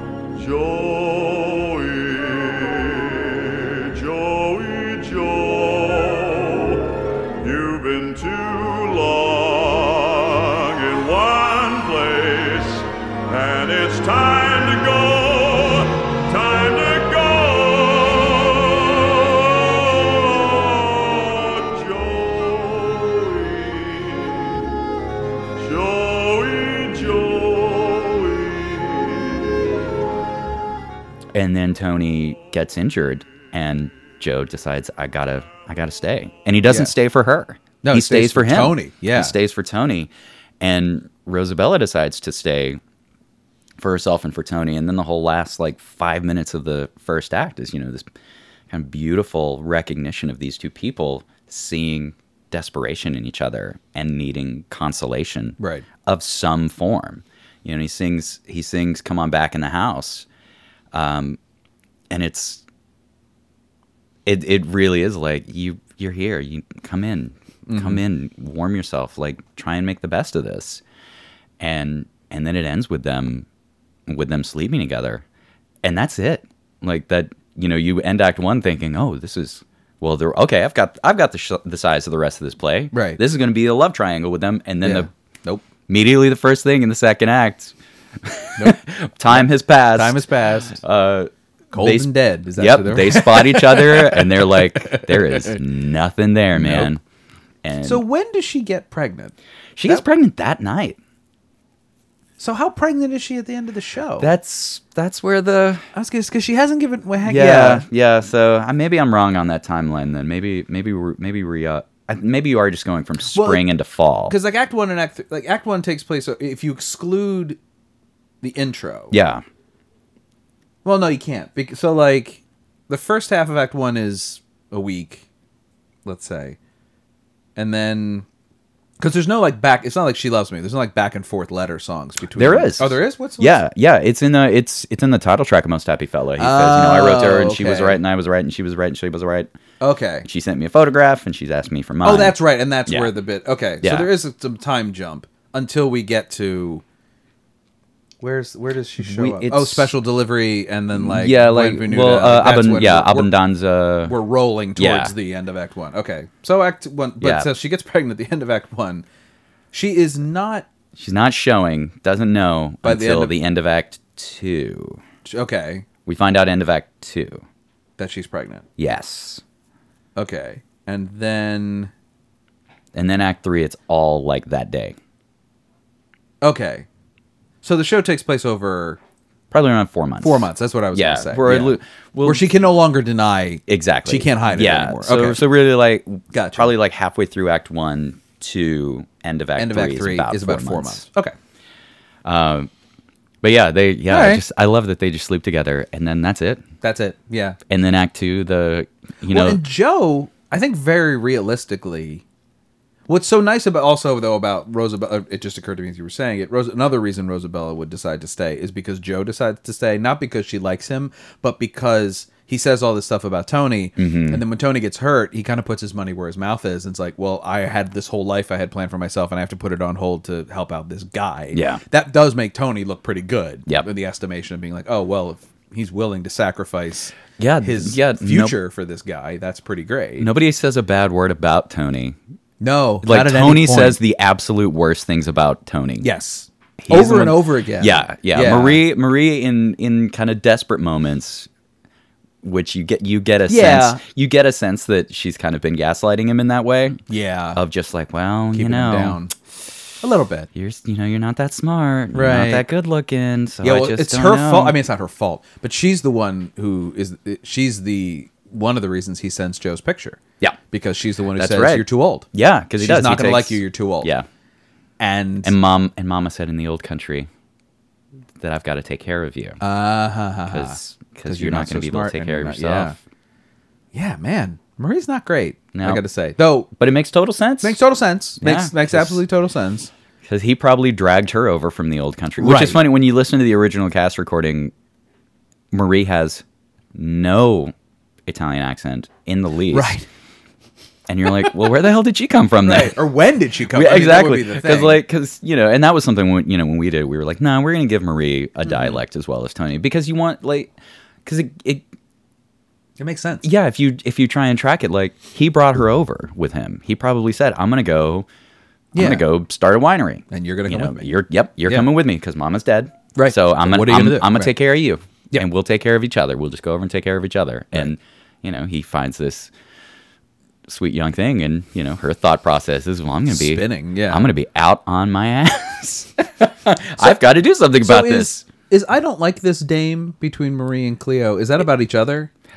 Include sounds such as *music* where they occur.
Joey, Joey, Joe. You've been too long in one place, and it's time to go. Time to go, Joey. Joey, Joey. And then Tony gets injured, and Joe decides, I gotta I gotta stay. And he doesn't Yeah. stay for her. No, he he stays stays, for for him. Tony, yeah. he stays for Tony, and Rosabella decides to stay for herself and for Tony. And then the whole last like five minutes of the first act is you know this kind of beautiful recognition of these two people seeing desperation in each other and needing consolation Right. of some form. You know, he sings he sings "Come on back in the house," um, and it's it it really is like you you're here. You come in, Mm-hmm. come in, warm yourself. Like try and make the best of this, and and then it ends with them with them sleeping together, and that's it. Like that, you know, you end Act One thinking, oh, this is. Well, they're okay. I've got I've got the sh- the size of the rest of this play. Right. This is going to be a love triangle with them, and then yeah. the nope. immediately the first thing in the second act. *laughs* time has passed. Time has passed. Uh, Cold they and sp- dead. Is that yep, what they're- *laughs* they spot each other and they're like, "There is nothing there, man." And So so when does she get pregnant? she gets that- pregnant that night. So how pregnant is she at the end of the show? That's that's where the I was because she hasn't given. Well, heck yeah yeah. yeah. so I, maybe I'm wrong on that timeline. Then maybe maybe we're- maybe we uh, I- maybe you are just going from spring Well, into fall. Because like Act One and Act th- like Act One takes place. So if you exclude the intro, Yeah, Well, no, you can't. Bec- so like, the first half of Act One is a week, let's say, and then because there's no like back. It's not like she loves me. There's no like back and forth letter songs between. there is. Oh, there is. What's yeah yeah? It's in the it's it's in the title track of Most Happy Fella. He says, "You know, I wrote to her and she was Oh, okay. right, and I was right, and she was right, and she was right." Okay. she sent me a photograph and she's asked me for mine. Oh, that's right, and that's Yeah. where the bit. Okay, Yeah. so there is some time jump until we get to. Where's where does she show We- up? Oh, it's- special delivery, and then like yeah, like Buenvenuta, well, uh, that's Abund- when yeah, we're- we're- Abundanza. we're rolling towards Yeah. the end of Act One. Okay, so Act One, but Yeah. so she gets *laughs* pregnant at the end of Act One. She is not She's not showing, doesn't know By the until end of- the end of Act Two. okay We find out end of Act Two. that she's pregnant. Yes, Okay, and then and then Act Three, it's all like that day, okay, so the show takes place over probably around four months. four months. That's what I was Yeah, gonna say. we're a lo- well- where she can no longer deny Exactly. She can't hide it yeah. anymore. So, Okay. so really, like, Gotcha. probably like halfway through Act One to end of Act end of Three, Act Three is about four months. Okay, But yeah, they yeah, All I right. just I love that they just sleep together and then that's it. that's it. Yeah. And then Act Two, the you well, know and Joe, I think very realistically, what's so nice about also though about Rosabella, uh, it just occurred to me as you were saying it. Rose, another reason Rosabella would decide to stay is because Joe decides to stay, not because she likes him, but because he says all this stuff about Tony, Mm-hmm. and then when Tony gets hurt, he kind of puts his money where his mouth is, and it's like, well, I had this whole life I had planned for myself, and I have to put it on hold to help out this guy. Yeah. that does make Tony look pretty good. Yep. in the estimation of being like, oh well. if He's willing to sacrifice Yeah, his yeah, no- future for this guy. That's pretty great. Nobody says a bad word about Tony. No, not Like at any Tony point. says the absolute worst things about Tony. yes, He's the over one- and over again. Yeah, yeah. Marie Marie in in kind of desperate moments which you get you get a Yeah. sense you get a sense that she's kind of been gaslighting him in that way yeah, of just like, well, you keeping know, him down a little bit. you're s- you know, you're not that smart, you're not Right. that good looking, so Yeah, I well, just it's don't her know. fault. I mean, it's not her fault, but she's the one who is. She's the one of the reasons he sends Joe's picture. Yeah. because she's the one who That's says right. you're too old. yeah, cuz she's he does. not He gonna like takes- you, you're too old. Yeah. and, And mom Ah, and mama said in the old country that I've got to take care of you. Uh huh. Because because you're, not going to be able to take care of yourself. Yeah. yeah, man, Marie's not great. No. I got to say, though, But it makes total sense. makes total sense. Yeah, makes makes 'cause- absolutely total sense. because he probably dragged her over from the old country, which Right. is funny when you listen to the original cast recording. Marie has no Italian accent in the least, And you're like, well, where the hell did she *laughs* come *laughs* from? There, Or when did she come? Yeah, I mean, that would be exactly. the Because thing. like, because you know, and that was something when you know when we did, it, we were like, nah, we're gonna give Marie Mm-hmm. a dialect as well as Tony because you want like, because it, it, it makes sense. yeah, if you if you try and track it, like he brought her over with him. He probably said, I'm gonna go, I'm Yeah. gonna go start a winery, And you're gonna You come know, with me. You're yep, you're Yeah. coming with me because Mama's dead, Right. So So I'm gonna, what are you I'm, gonna do? I'm gonna Right. take care of you, Yeah. and we'll take care of each other. We'll just go over and take care of each other, and you know, he finds this. Sweet young thing, and you know her thought process is, well, I'm going to be Spinning, yeah. I'm going to be out on my *laughs* ass. I've got to do something about is, this. Is I don't like this dame between Marie and Cleo. Is that about each other?